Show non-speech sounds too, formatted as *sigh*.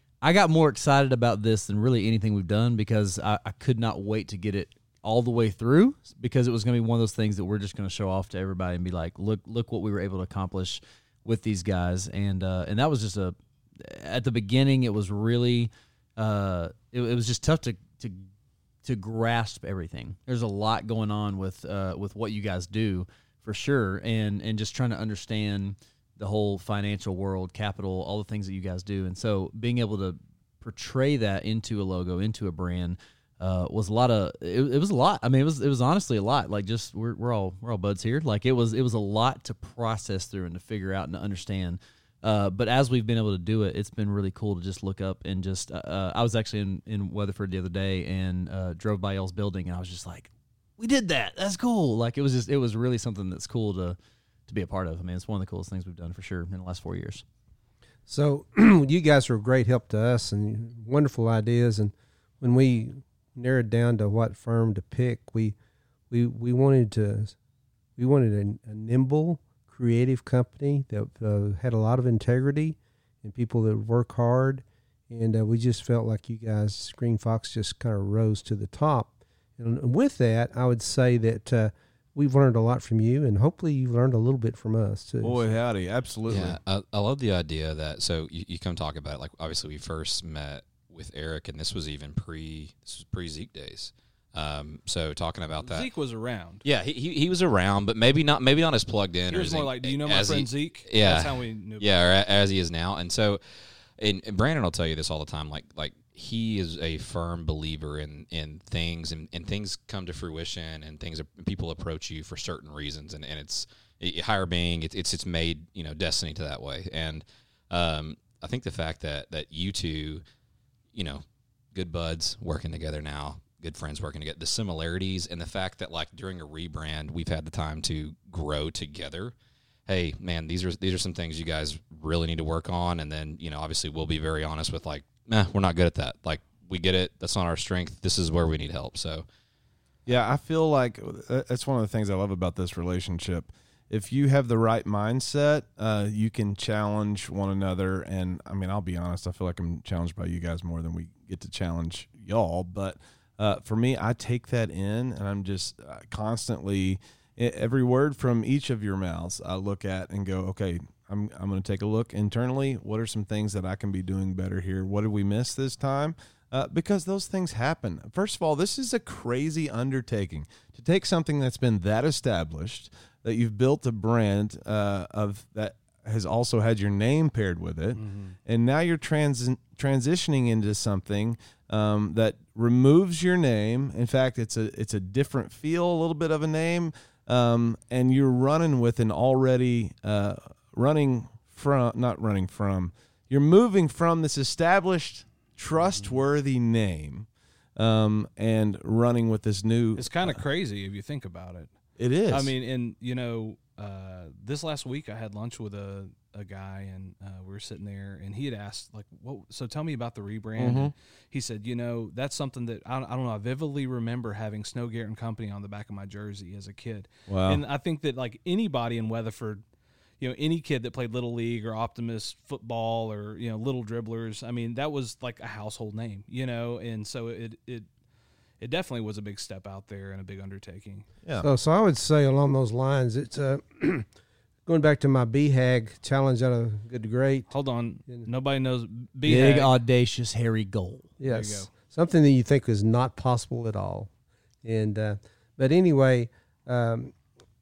I got more excited about this than really anything we've done because I, I could not wait to get it all the way through because it was going to be one of those things that we're just going to show off to everybody and be like, look, look what we were able to accomplish with these guys, and uh, and that was just a at the beginning it was really uh, it, it was just tough to to grasp everything. There's a lot going on with uh, with what you guys do for sure, and and just trying to understand the whole financial world, capital, all the things that you guys do. And so being able to portray that into a logo, into a brand, uh, was a lot of it, it was a lot. I mean, it was it was honestly a lot. Like just we're we're all we're all buds here. Like it was it was a lot to process through and to figure out and to understand. Uh, but as we've been able to do it, it's been really cool to just look up and just. Uh, uh I was actually in, in Weatherford the other day and uh, drove by y'all's building, and I was just like, "We did that. That's cool." Like it was just it was really something that's cool to to be a part of. I mean, it's one of the coolest things we've done for sure in the last four years. So *clears throat* you guys were a great help to us and wonderful ideas. And when we narrowed down to what firm to pick, we we we wanted to we wanted a, a nimble, creative company that uh, had a lot of integrity and people that work hard. And uh, we just felt like you guys, GreenFox, just kind of rose to the top. And with that, I would say that. Uh, we've learned a lot from you, and hopefully you've learned a little bit from us too. Boy, howdy, absolutely. Yeah, I, I love the idea that. So you, you come talk about it. Like obviously, we first met with Eric, and this was even pre this was pre Zeke days. Um, so talking about that, Zeke was around. Yeah, he, he, he was around, but maybe not maybe not as plugged in. He was more he, like, "Do you know my friend he, Zeke?" Yeah, that's how we knew. Yeah, as he is now, and so, and, and Brandon will tell you this all the time. Like like he is a firm believer in in things and, and things come to fruition and things people approach you for certain reasons and, and it's it, higher being it's, it's it's made you know destiny to that way and um, I think the fact that that you two you know good buds working together now good friends working together the similarities and the fact that like during a rebrand we've had the time to grow together hey man these are these are some things you guys really need to work on and then you know obviously we'll be very honest with like nah, we're not good at that. Like we get it. That's not our strength. This is where we need help. So, yeah, I feel like uh, that's one of the things I love about this relationship. If you have the right mindset, uh, you can challenge one another. And I mean, I'll be honest, I feel like I'm challenged by you guys more than we get to challenge y'all. But uh, for me, I take that in and I'm just uh, constantly, every word from each of your mouths, I look at and go, okay, I'm I'm going to take a look internally. What are some things that I can be doing better here? What did we miss this time? Uh, because those things happen. First of all, this is a crazy undertaking to take something that's been that established, that you've built a brand uh, of that has also had your name paired with it, mm-hmm. and now you're trans- transitioning into something um, that removes your name. In fact, it's a it's a different feel, a little bit of a name, um, and you're running with an already uh, running from not running from you're moving from this established trustworthy name um, and running with this new it's kind of uh, crazy if you think about it. It is. I mean and you know uh, this last week i had lunch with a, a guy and uh, we were sitting there and he had asked like what so tell me about the rebrand mm-hmm. he said you know that's something that I, I don't know i vividly remember having snow garrett and company on the back of my jersey as a kid wow. and i think that like anybody in weatherford you know any kid that played little league or Optimist football or you know little dribblers. I mean that was like a household name, you know, and so it it it definitely was a big step out there and a big undertaking. Yeah. So so I would say along those lines, it's uh, *clears throat* going back to my BHAG challenge out of good to great. Hold on, nobody knows BHAG. Big audacious hairy goal. Yes, something that you think is not possible at all, and uh, but anyway. Um,